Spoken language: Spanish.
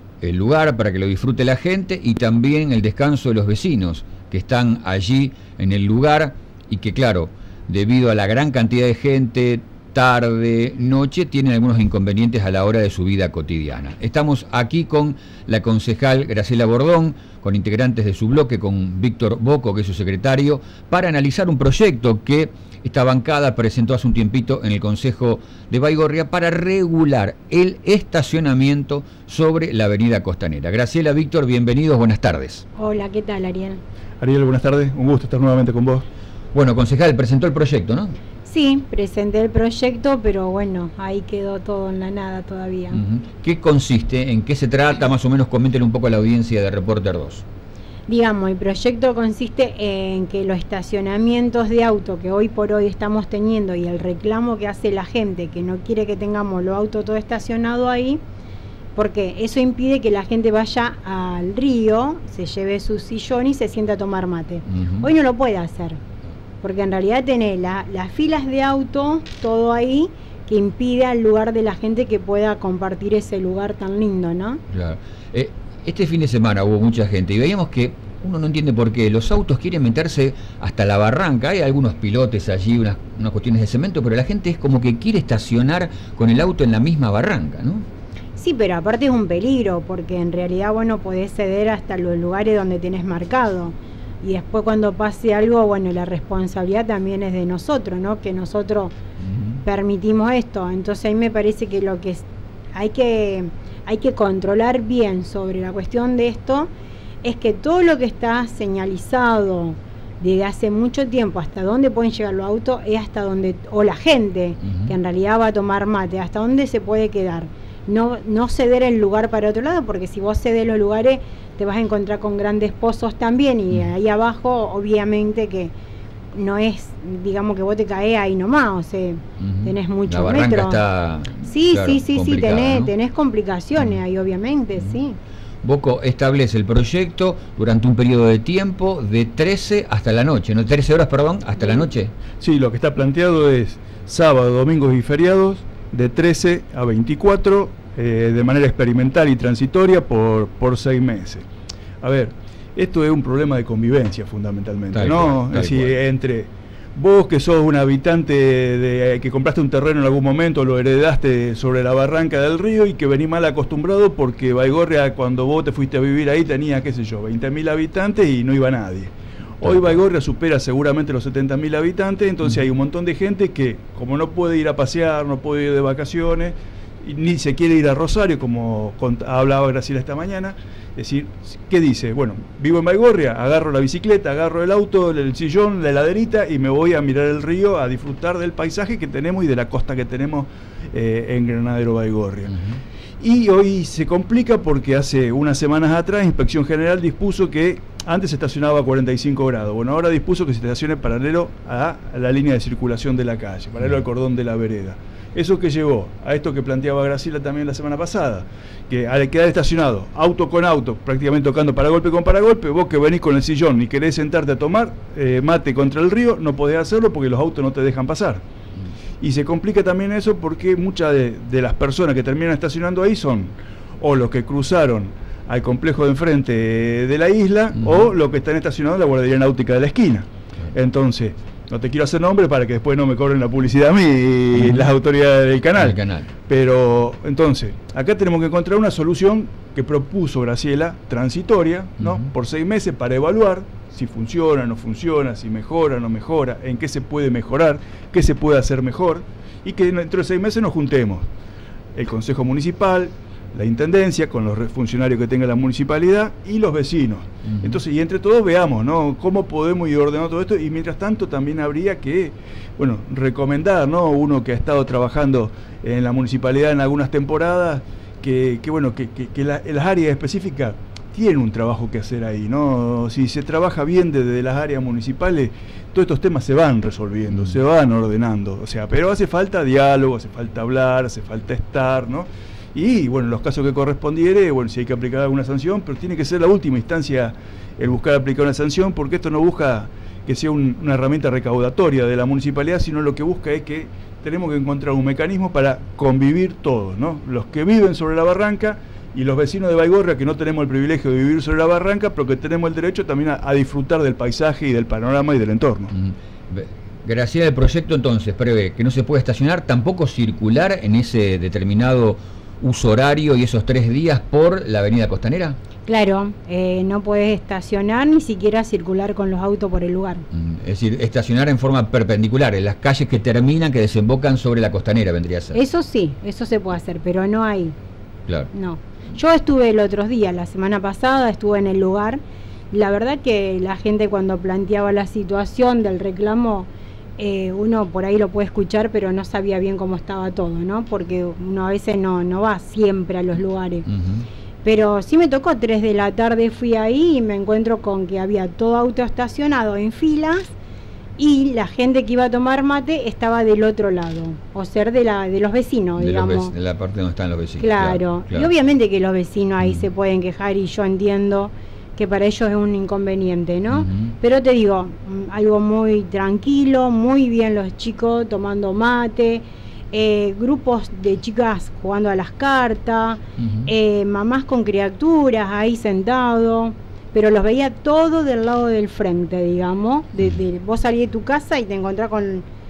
el lugar para que lo disfrute la gente y también el descanso de los vecinos que están allí en el lugar y que claro, debido a la gran cantidad de gente, tarde, noche, tienen algunos inconvenientes a la hora de su vida cotidiana. Estamos aquí con la concejal Graciela Bordón, con integrantes de su bloque, con Víctor Boco, que es su secretario, para analizar un proyecto que esta bancada presentó hace un tiempito en el Consejo de Baigorria para regular el estacionamiento sobre la avenida costanera. Graciela, Víctor, bienvenidos, buenas tardes. Hola, ¿qué tal, Ariel? Ariel, buenas tardes, un gusto estar nuevamente con vos. Bueno, concejal, presentó el proyecto, ¿no? Sí, presenté el proyecto, pero bueno, ahí quedó todo en la nada todavía. ¿Qué consiste? ¿En qué se trata? Más o menos coméntenle un poco a la audiencia de Reporter 2. Digamos, el proyecto consiste en que los estacionamientos de auto que hoy por hoy estamos teniendo y el reclamo que hace la gente que no quiere que tengamos los autos todo estacionado ahí, porque eso impide que la gente vaya al río, se lleve su sillón y se sienta a tomar mate. Hoy no lo puede hacer porque en realidad tenés las filas de auto, todo ahí, que impide al lugar de la gente que pueda compartir ese lugar tan lindo, ¿no? Claro. Eh, este fin de semana hubo mucha gente y veíamos que uno no entiende por qué los autos quieren meterse hasta la barranca, hay algunos pilotes allí, unas, unas cuestiones de cemento, pero la gente es como que quiere estacionar con el auto en la misma barranca, ¿no? Sí, pero aparte es un peligro, porque en realidad, bueno, podés ceder hasta los lugares donde tenés marcado y después cuando pase algo, bueno, la responsabilidad también es de nosotros, ¿no? Que nosotros permitimos esto. Entonces ahí me parece que lo que hay que hay que controlar bien sobre la cuestión de esto es que todo lo que está señalizado desde hace mucho tiempo hasta dónde pueden llegar los autos es hasta donde o la gente que en realidad va a tomar mate, hasta dónde se puede quedar. No no ceder el lugar para otro lado, porque si vos cedes los lugares te vas a encontrar con grandes pozos también y mm. ahí abajo obviamente que no es, digamos que vos te caes ahí nomás, o sea, tenés muchos metros. Está, sí, sí, sí, sí, tenés, tenés complicaciones ahí obviamente, sí. Boco establece el proyecto durante un periodo de tiempo de 13 hasta la noche, ¿no? 13 horas, perdón, hasta la noche. Sí, lo que está planteado es sábado, domingos y feriados de 13 a 24 eh, de manera experimental y transitoria por, por seis meses. A ver, esto es un problema de convivencia fundamentalmente, ¿no? entre vos que sos un habitante de, que compraste un terreno en algún momento, lo heredaste sobre la barranca del río y que venís mal acostumbrado porque Baigorria cuando vos te fuiste a vivir ahí tenía, qué sé yo, 20.000 habitantes y no iba nadie. Hoy Baigorria supera seguramente los 70.000 habitantes, entonces hay un montón de gente que como no puede ir a pasear, no puede ir de vacaciones, ni se quiere ir a Rosario, como hablaba Graciela esta mañana. Es decir, ¿qué dice? Bueno, vivo en Baigorria, agarro la bicicleta, agarro el auto, el sillón, la heladerita y me voy a mirar el río, a disfrutar del paisaje que tenemos y de la costa que tenemos eh, en Granadero Baigorria. Y hoy se complica porque hace unas semanas atrás Inspección General dispuso que antes se estacionaba a 45 grados. Bueno, ahora dispuso que se estacione paralelo a la línea de circulación de la calle, paralelo al cordón de la vereda. ¿Eso que llevó? A esto que planteaba Graciela también la semana pasada, que al quedar estacionado, auto con auto, prácticamente tocando para golpe con paragolpe, vos que venís con el sillón y querés sentarte a tomar eh, mate contra el río, no podés hacerlo porque los autos no te dejan pasar. Y se complica también eso porque muchas de, las personas que terminan estacionando ahí son o los que cruzaron al complejo de enfrente de la isla o los que están estacionados en la guardería náutica de la esquina. Entonces, no te quiero hacer nombre para que después no me cobren la publicidad a mí y las autoridades del canal. canal. Pero entonces, acá tenemos que encontrar una solución que propuso Graciela, transitoria, ¿no? Por seis meses para evaluar si funciona, no funciona, si mejora, no mejora, en qué se puede mejorar, qué se puede hacer mejor, y que dentro de seis meses nos juntemos. El Consejo Municipal, la intendencia, con los funcionarios que tenga la municipalidad y los vecinos. Entonces, y entre todos veamos, ¿no? Cómo podemos ir ordenando todo esto y mientras tanto también habría que, bueno, recomendar, ¿no? Uno que ha estado trabajando en la municipalidad en algunas temporadas, que, bueno, que, las áreas específicas tienen un trabajo que hacer ahí, ¿no? Si se trabaja bien desde las áreas municipales, todos estos temas se van resolviendo, se van ordenando, o sea, pero hace falta diálogo, hace falta hablar, hace falta estar, ¿no? Y bueno, en los casos que correspondiere, bueno, si hay que aplicar alguna sanción, pero tiene que ser la última instancia el buscar aplicar una sanción, porque esto no busca que sea una herramienta recaudatoria de la municipalidad, sino lo que busca es que tenemos que encontrar un mecanismo para convivir todos, ¿no? Los que viven sobre la barranca y los vecinos de Baigorria que no tenemos el privilegio de vivir sobre la barranca, pero que tenemos el derecho también a, disfrutar del paisaje y del panorama y del entorno. Gracias al proyecto entonces prevé que no se puede estacionar, tampoco circular en ese determinado uso horario y esos tres días por la avenida costanera. Claro, eh, no puedes estacionar ni siquiera circular con los autos por el lugar. Mm, es decir, estacionar en forma perpendicular, en las calles que terminan, que desembocan sobre la costanera, vendría a ser. Eso sí, eso se puede hacer, pero no hay. Claro. No. Yo estuve el otro día, la semana pasada, estuve en el lugar. La verdad que la gente cuando planteaba la situación del reclamo, eh, uno por ahí lo puede escuchar, pero no sabía bien cómo estaba todo, ¿no? Porque uno a veces no, no va siempre a los lugares. Pero sí me tocó, 3 de la tarde fui ahí y me encuentro con que había todo auto estacionado en filas y la gente que iba a tomar mate estaba del otro lado, o ser de la de los vecinos, de digamos. de la parte donde están los vecinos. Claro, y obviamente que los vecinos ahí se pueden quejar y yo entiendo que para ellos es un inconveniente, ¿no? Pero te digo, mm, algo muy tranquilo, muy bien los chicos tomando mate, eh, grupos de chicas jugando a las cartas, eh, mamás con criaturas ahí sentado pero los veía todo del lado del frente, digamos. De, vos salís de tu casa y te encontrás con,